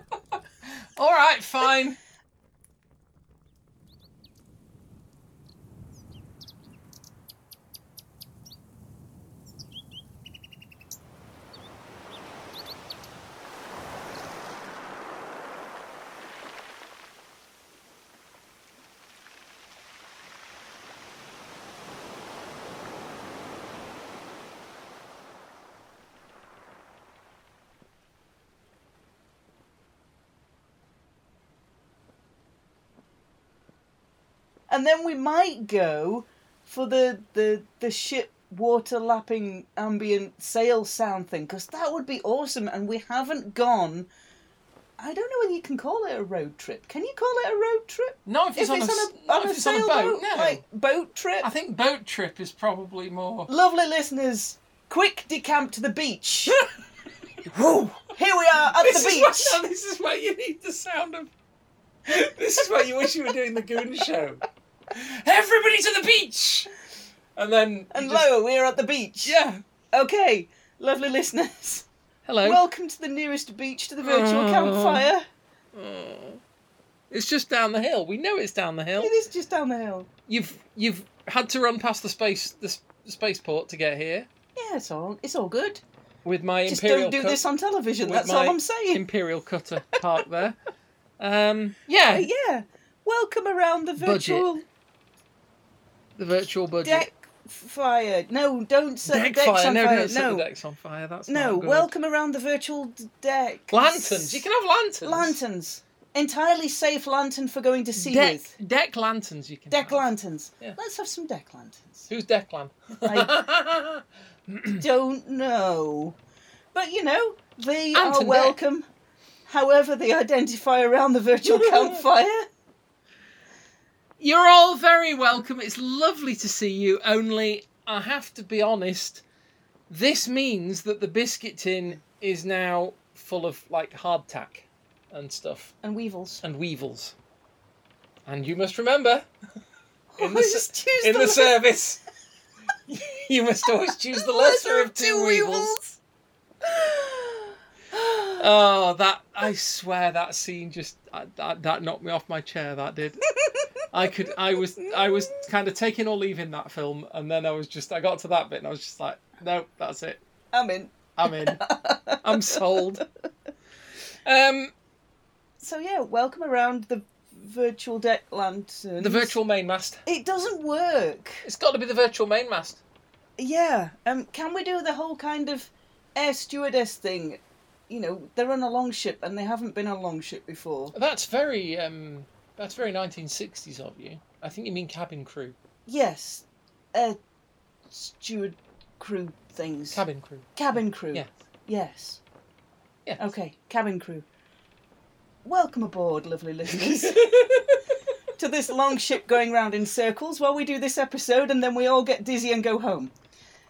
All right, fine. and then we might go for the the the ship water lapping ambient sail sound thing because that would be awesome. And we haven't gone. I don't know whether you can call it a road trip. Can you call it a road trip? No, if it's, on, a, s- not if it's on a boat, no. like boat trip. I think boat trip is probably more. Lovely listeners, quick decamp to the beach. Whew, Here we are at This the is, where, beach. no, this is where you need the sound of. This is where you wish you were doing the Goon Show. Everybody to the beach, and then you and just- lo, we're at the beach. yeah. Okay, lovely listeners. Hello. Welcome to the nearest beach to the Oh. virtual campfire. it's just down the hill. We know it's down the hill. It is just down the hill. You've you've had to run past the space the s- spaceport to get here Yeah, it's all it's all good. with my Just imperial don't do cut- this on television. with That's my all I'm saying. imperial cutter parked there. Um, yeah, But yeah, welcome around the Budget. virtual the virtual budget. deck fire. No, don't set Deck the decks fire. uh, on no, fire. don't set no, the decks on fire. That's no. not good. Welcome around the virtual d- deck. lanterns. You can have lanterns. lanterns. Entirely safe lantern for going to sea Deck, with. deck lanterns. You can. Deck have. lanterns. Yeah. Let's have some deck lanterns. Who's Declan? I- don't know. But you know, they Anton are Beck. welcome. However, they identify around the virtual campfire. You're all very welcome. It's lovely to see you. Only I have to be honest. This means that the biscuit tin is now full of like hardtack and stuff And weevils. and weevils. And you must remember in the I s- just used in the le- service. you must always choose the lesser of two weevils. Oh, that I swear that scene just I- that, that knocked me off my chair. That did. I could. I was. I was kind of taking or leaving that film, and then I was just. I got to that bit, and I was just like, nope, that's it. I'm in. I'm in. I'm sold. Um, So yeah, welcome around the virtual deck lantern. the virtual mainmast. It doesn't work. It's got to be the virtual mainmast. Yeah. Um. Can we do the whole kind of air stewardess thing? You know, they're on a long ship and they haven't been on a long ship before. That's very. Um, that's very 1960s of you. I think you mean cabin crew. Yes. Air steward crew things. Cabin crew. Cabin crew. Yeah. Yes. Yeah. Okay, cabin crew. Welcome aboard, lovely listeners, to this long ship going round in circles while we do this episode and then we all get dizzy and go home.